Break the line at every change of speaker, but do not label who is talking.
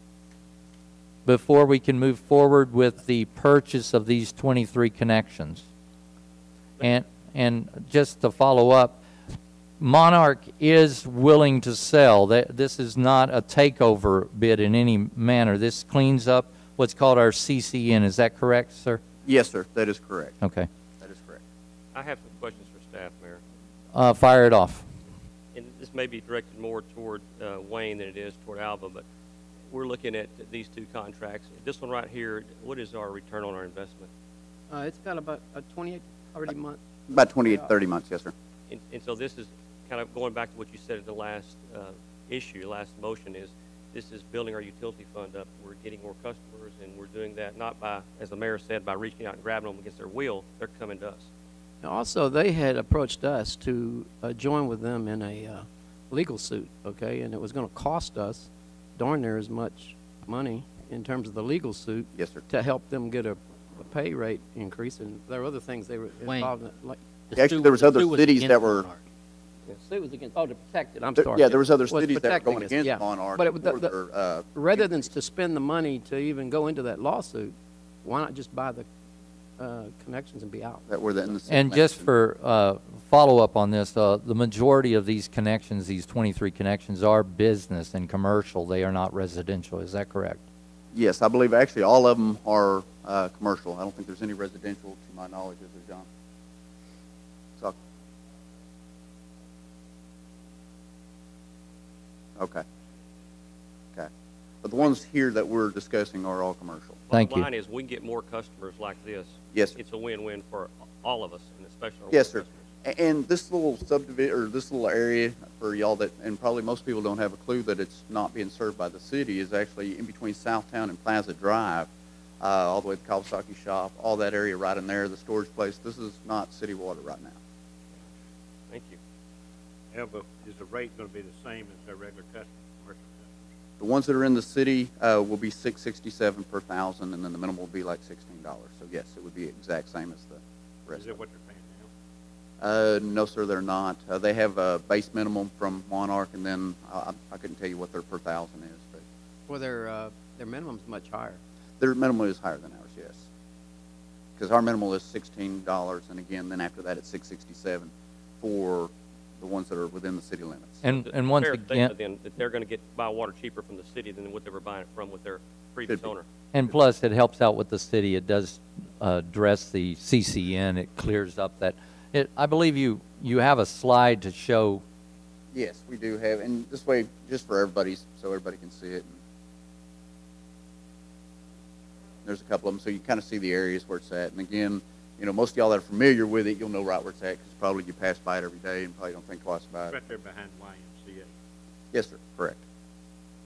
before we can move forward with the purchase of these 23 connections. And, and just to follow up, Monarch is willing to sell. Th- This is not a takeover bid in any manner. This cleans up what's called our CCN. Is that correct, sir?
Yes, sir, that is correct.
Okay.
That is correct.
I have some questions for staff, Mayor,
Uh, Fire it off.
and this may be directed more toward uh, Wayne than it is toward Alva, but we're looking at these two contracts. This one right here, what is our return on our investment?
Uh, it's got about a twenty-eight already month.
About 28, 30 months, yes, sir.
And, and so this is kind of going back to what you said at the last uh, issue, last motion is, this is building our utility fund up. We're getting more customers, and we're doing that not by, as the mayor said, by reaching out and grabbing them against their will. They're coming to us.
And Also, they had approached us to uh, join with them in a uh, legal suit, okay? And it was going to cost us darn near as much money in terms of the legal suit
Yes, sir.
to help them get a, a pay rate increase. And there were other things they were
Wayne.
involved in, like
The
Actually,
stew-
there was
the
other
stew
cities that
against
were-
Monarch.
the suit was against. Oh, to protect it. I'm
There-
sorry.
Yeah, there was other
Was
cities that were
protecting
going
us,
against
yeah.
Monarch
But it- the-
for
the-
their, uh,
rather than to spend the money to even go into that lawsuit, why not just buy the uh, connections and be out?
that were in the. city
And just for
management.
uh, follow-up on this, uh, the majority of these connections, these 23 connections, are business and commercial. They are not residential. Is that correct?
Yes, I believe actually all of them are uh, commercial. I don't think there's any residential to my knowledge, is there, John? So- Okay. Okay. But the ones here that we're discussing are all commercial.
Thank you.
Bottom line is, we can get more customers like this.
Yes, sir.
It's a win-win for all of us, and especially our
Yes, sir.
water customers.
A- And this little subdivision, or this little area for y'all that, and probably most people don't have a clue that it's not being served by the city, is actually in between Southtown and Plaza Drive, uh, all the way to the Kawasaki Shop, all that area right in there, the storage place. This is not city water right now.
Thank you.
Yeah, but is the rate gonna be the same as their regular customer, commercial customer?
The ones that are in the city, uh, will be six sixty-seven per thousand, and then the minimum will be like sixteen dollars. So yes, it would be exact same as the rest
Is
of it.
that what they're
Uh,
paying now?
no, sir, they're not. Uh, they have a base minimum from Monarch, and then I, I- I couldn't tell you what their per thousand is, but
Well, their, uh, their minimum's much higher.
Their minimal is higher than ours, yes. Because our minimal is sixteen dollars, and again, then after that, it's six sixty-seven for the ones that are within the city limits.
And,
It's
and once
fair to think
again,
Then, that they're gonna get, buy water cheaper from the city than what they were buying it from with their previous
be.
owner.
and plus, it helps out with the city. It does uh, address the CCN. It clears up that, it, I believe you, you have a slide to show,
Yes, we do have, and this way, just for everybody's, so everybody can see it. There's a couple of them, so you kind of see the areas where it's at, and again, you know, most of y'all that are familiar with it, you'll know right where it's at, because probably you pass by it every day and probably don't think twice about it.
Right there behind YMCA.
Yes, sir, correct.